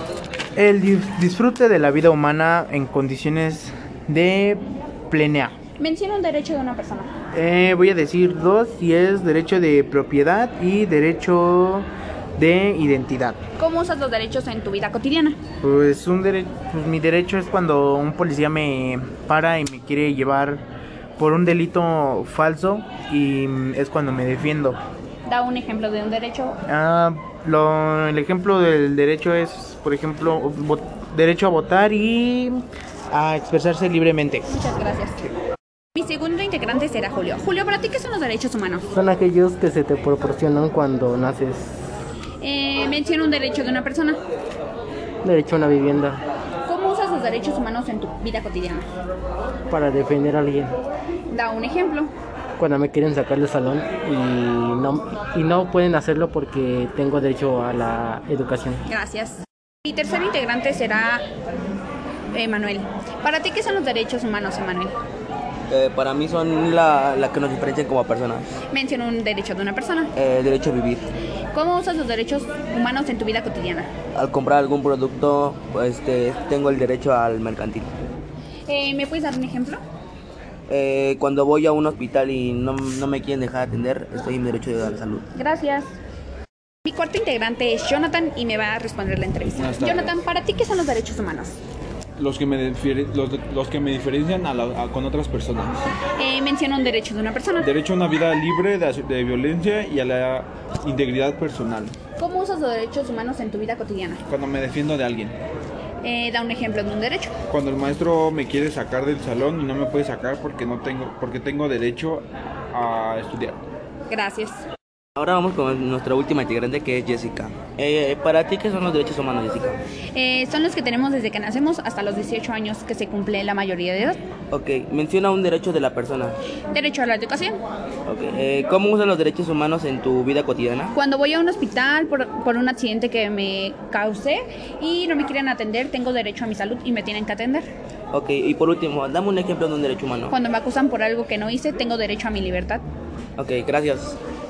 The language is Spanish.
el dis- disfrute de la vida humana en condiciones de plenea. Menciona un derecho de una persona. Eh, voy a decir dos y es derecho de propiedad y derecho de identidad. ¿Cómo usas los derechos en tu vida cotidiana? Pues, un dere- pues mi derecho es cuando un policía me para y me quiere llevar por un delito falso y mm, es cuando me defiendo. Da un ejemplo de un derecho. Ah, lo- el ejemplo del derecho es, por ejemplo, vo- derecho a votar y a expresarse libremente. Muchas gracias. Mi segundo integrante será Julio. Julio, ¿para ti qué son los derechos humanos? Son aquellos que se te proporcionan cuando naces. Eh, menciona un derecho de una persona. Derecho a una vivienda ¿Cómo usas los derechos humanos en tu vida cotidiana? para defender a alguien. Da un ejemplo. Cuando me quieren sacar del salón y no, y no pueden hacerlo porque tengo derecho a la educación. Gracias. Mi tercer integrante será Emanuel. ¿Para ti qué son los derechos humanos, Emanuel? Eh, para mí son la, la que nos diferencian como personas. Menciona un derecho de una persona. Eh, el derecho a vivir. ¿Cómo usas los derechos humanos en tu vida cotidiana? Al comprar algún producto, pues, este, tengo el derecho al mercantil. Eh, ¿Me puedes dar un ejemplo? Eh, cuando voy a un hospital y no, no me quieren dejar atender, estoy en mi derecho de la salud. Gracias. Mi cuarto integrante es Jonathan y me va a responder la entrevista. Buenas tardes. Jonathan, ¿para ti qué son los derechos humanos? los que me difiere- los, los que me diferencian a la- a- con otras personas. Eh, menciona un derecho de una persona. Derecho a una vida libre de, as- de violencia y a la integridad personal. ¿Cómo usas los derechos humanos en tu vida cotidiana? Cuando me defiendo de alguien. Eh, da un ejemplo de un derecho. Cuando el maestro me quiere sacar del salón y no me puede sacar porque no tengo porque tengo derecho a estudiar. Gracias. Ahora vamos con nuestra última integrante que es Jessica. Eh, para ti, ¿qué son los derechos humanos, Jessica? Eh, son los que tenemos desde que nacemos hasta los 18 años que se cumple la mayoría de edad. Ok, menciona un derecho de la persona. Derecho a la educación. Ok, eh, ¿Cómo usan los derechos humanos en tu vida cotidiana? Cuando voy a un hospital por, por un accidente que me causé y no me quieren atender, tengo derecho a mi salud y me tienen que atender. Ok, y por último, dame un ejemplo de un derecho humano. Cuando me acusan por algo que no hice, tengo derecho a mi libertad. Ok, gracias.